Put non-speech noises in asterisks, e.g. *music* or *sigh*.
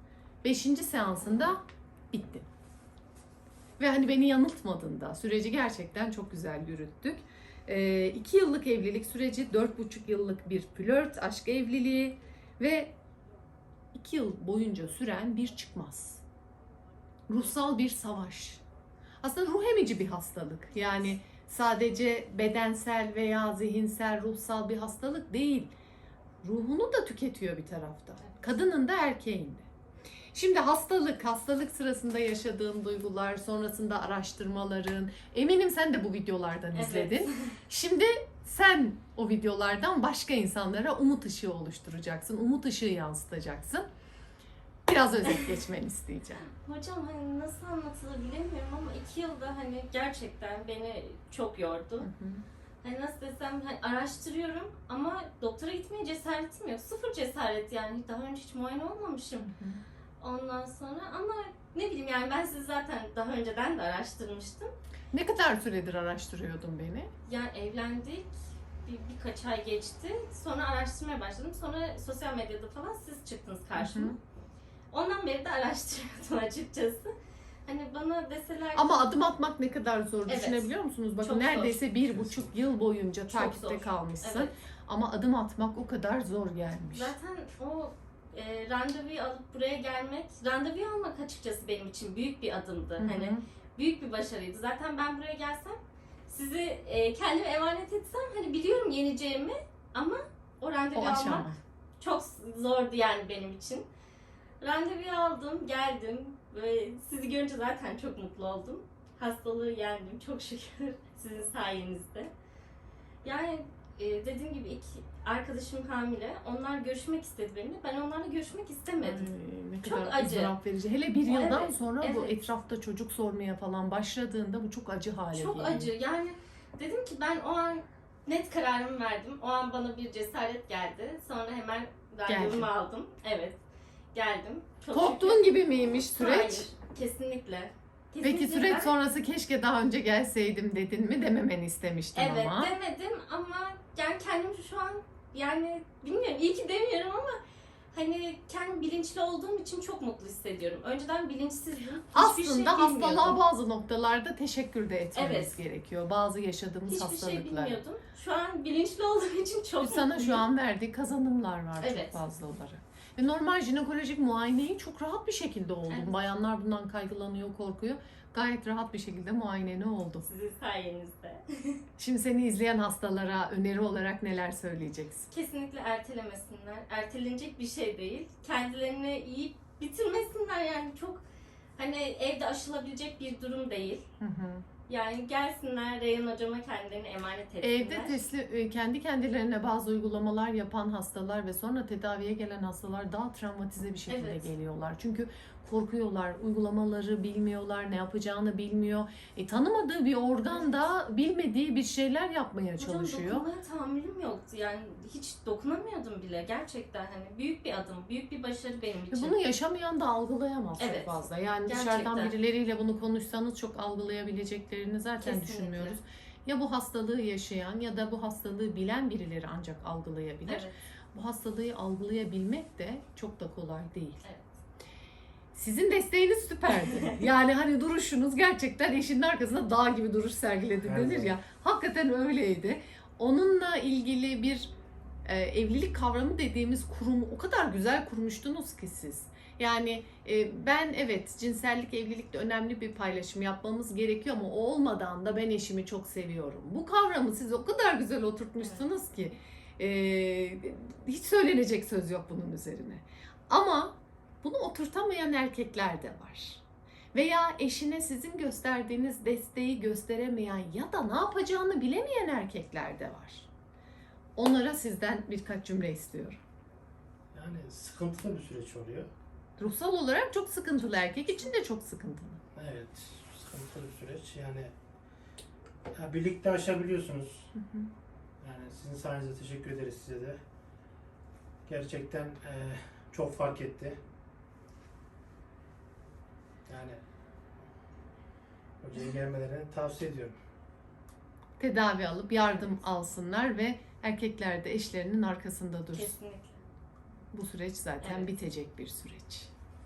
5. seansında bitti. Ve hani beni yanıltmadın da süreci gerçekten çok güzel yürüttük. 2 yıllık evlilik süreci, 4,5 yıllık bir flört aşk evliliği ve 2 yıl boyunca süren bir çıkmaz. Ruhsal bir savaş. Aslında ruh emici bir hastalık. Yani sadece bedensel veya zihinsel, ruhsal bir hastalık değil. Ruhunu da tüketiyor bir tarafta. Kadının da erkeğin de. Şimdi hastalık, hastalık sırasında yaşadığın duygular, sonrasında araştırmaların, eminim sen de bu videolardan Evet. izledin. *laughs* Şimdi sen o videolardan başka insanlara umut ışığı oluşturacaksın, umut ışığı yansıtacaksın. Biraz özet geçmeni isteyeceğim. Hocam hani nasıl anlatılır bilemiyorum ama iki yılda hani gerçekten beni çok yordu. Hani nasıl desem hani araştırıyorum ama doktora gitmeye cesaretim yok. Sıfır cesaret yani. Daha önce hiç muayene olmamışım. Ondan sonra ama ne bileyim yani ben sizi zaten daha önceden de araştırmıştım. Ne kadar süredir araştırıyordun beni? Yani evlendik. Bir, birkaç ay geçti. Sonra araştırmaya başladım. Sonra sosyal medyada falan siz çıktınız karşıma. Hı hı. Ondan beri de araştırıyordum *laughs* açıkçası. Hani bana deseler ki- Ama adım atmak ne kadar zor Evet. düşünebiliyor musunuz? Bakın Çok zor. neredeyse bir buçuk yıl boyunca Çok takipte zor. kalmışsın. Evet. Ama adım atmak o kadar zor gelmiş. Zaten o e, randevuyu alıp buraya gelmek, randevuyu almak açıkçası benim için büyük bir adımdı. Hı hı. Hani büyük bir başarıydı. Zaten ben buraya gelsem, sizi e, kendime emanet etsem hani biliyorum yeneceğimi ama o randevuyu o almak aşama. çok zordu yani benim için. Randevuyu aldım, geldim ve sizi görünce zaten çok mutlu oldum. Hastalığı yendim çok şükür *laughs* sizin sayenizde. Yani e, dediğim gibi iki arkadaşım hamile. Onlar görüşmek istedi benimle. Ben onlarla görüşmek istemedim. Ay, Çok acı. verici. Hele bir yıldan evet, sonra bu evet. etrafta çocuk sormaya falan başladığında bu çok acı hale Çok geliyor. acı. Yani dedim ki ben o an net kararımı verdim. O an bana bir cesaret geldi. Sonra hemen randevumu aldım. Evet. Geldim. Çok Korktuğun gibi miymiş süreç? Hayır. Kesinlikle. Peki Kesinlikle süreç ben- sonrası keşke daha önce gelseydim dedin mi dememeni istemiştim Evet ama. demedim ama yani kendimi şu an yani bilmiyorum iyi ki demiyorum ama hani kendim bilinçli olduğum için çok mutlu hissediyorum. Önceden bilinçsizdim. Hiçbir Aslında şey hastalığa bilmiyordum. bazı noktalarda teşekkür de etmemiz Evet. gerekiyor. Bazı yaşadığımız Hiçbir şey hastalıklara. bilmiyordum. Şu an bilinçli olduğum için çok Sana mutluyum. şu an verdiği kazanımlar var çok Evet. fazla olarak. Ve normal jinekolojik muayeneyi çok rahat bir şekilde oldum. Evet. Bayanlar bundan kaygılanıyor, korkuyor. Gayet rahat bir şekilde muayeneni oldu. Sizin sayenizde. *laughs* Şimdi seni izleyen hastalara öneri olarak neler söyleyeceksin? Kesinlikle ertelemesinler. Ertelenecek bir şey değil. Kendilerini iyi bitirmesinler yani çok hani evde aşılabilecek bir durum değil. Hı hı. Yani gelsinler Reyhan hocama kendilerini emanet etsinler. Evde tesli, e, kendi kendilerine bazı uygulamalar yapan hastalar ve sonra tedaviye gelen hastalar daha travmatize bir şekilde Evet. geliyorlar. Çünkü korkuyorlar, uygulamaları bilmiyorlar, ne yapacağını bilmiyor. E, tanımadığı bir organda bilmediği bir şeyler yapmaya çalışıyor. Hocam dokunmaya tahammülüm yoktu. Yani hiç dokunamıyordum bile. Gerçekten hani büyük bir adım, büyük bir başarı benim için. Bunu yaşamayan da algılayamaz çok Evet. fazla. Yani Gerçekten. dışarıdan birileriyle bunu konuşsanız çok algılayabileceklerini zaten Kesinlikle. düşünmüyoruz. Ya bu hastalığı yaşayan ya da bu hastalığı bilen birileri ancak algılayabilir. Evet. Bu hastalığı algılayabilmek de çok da kolay değil. Evet. Sizin desteğiniz süperdi. *laughs* yani hani duruşunuz gerçekten eşinin arkasında dağ gibi duruş sergiledi denir ya. Hakikaten öyleydi. Onunla ilgili bir e, evlilik kavramı dediğimiz kurumu o kadar güzel kurmuştunuz ki siz. Yani e, ben evet cinsellik evlilikte önemli bir paylaşım yapmamız gerekiyor ama o olmadan da ben eşimi çok seviyorum. Bu kavramı siz o kadar güzel oturtmuşsunuz ki e, hiç söylenecek söz yok bunun üzerine. Ama bunu oturtamayan erkekler de var. Veya eşine sizin gösterdiğiniz desteği gösteremeyen ya da ne yapacağını bilemeyen erkekler de var. Onlara sizden birkaç cümle istiyorum. Yani sıkıntılı bir süreç oluyor. Ruhsal olarak çok sıkıntılı erkek için de çok sıkıntılı. Evet, sıkıntılı bir süreç. Yani ya birlikte aşabiliyorsunuz. Yani sizin sayenizde teşekkür ederiz size de. Gerçekten e, çok fark etti. Yani hocaya gelmelerini tavsiye ediyorum. Tedavi alıp yardım alsınlar ve erkekler de eşlerinin arkasında dursun. Kesinlikle. Bu süreç zaten Evet. bitecek bir süreç.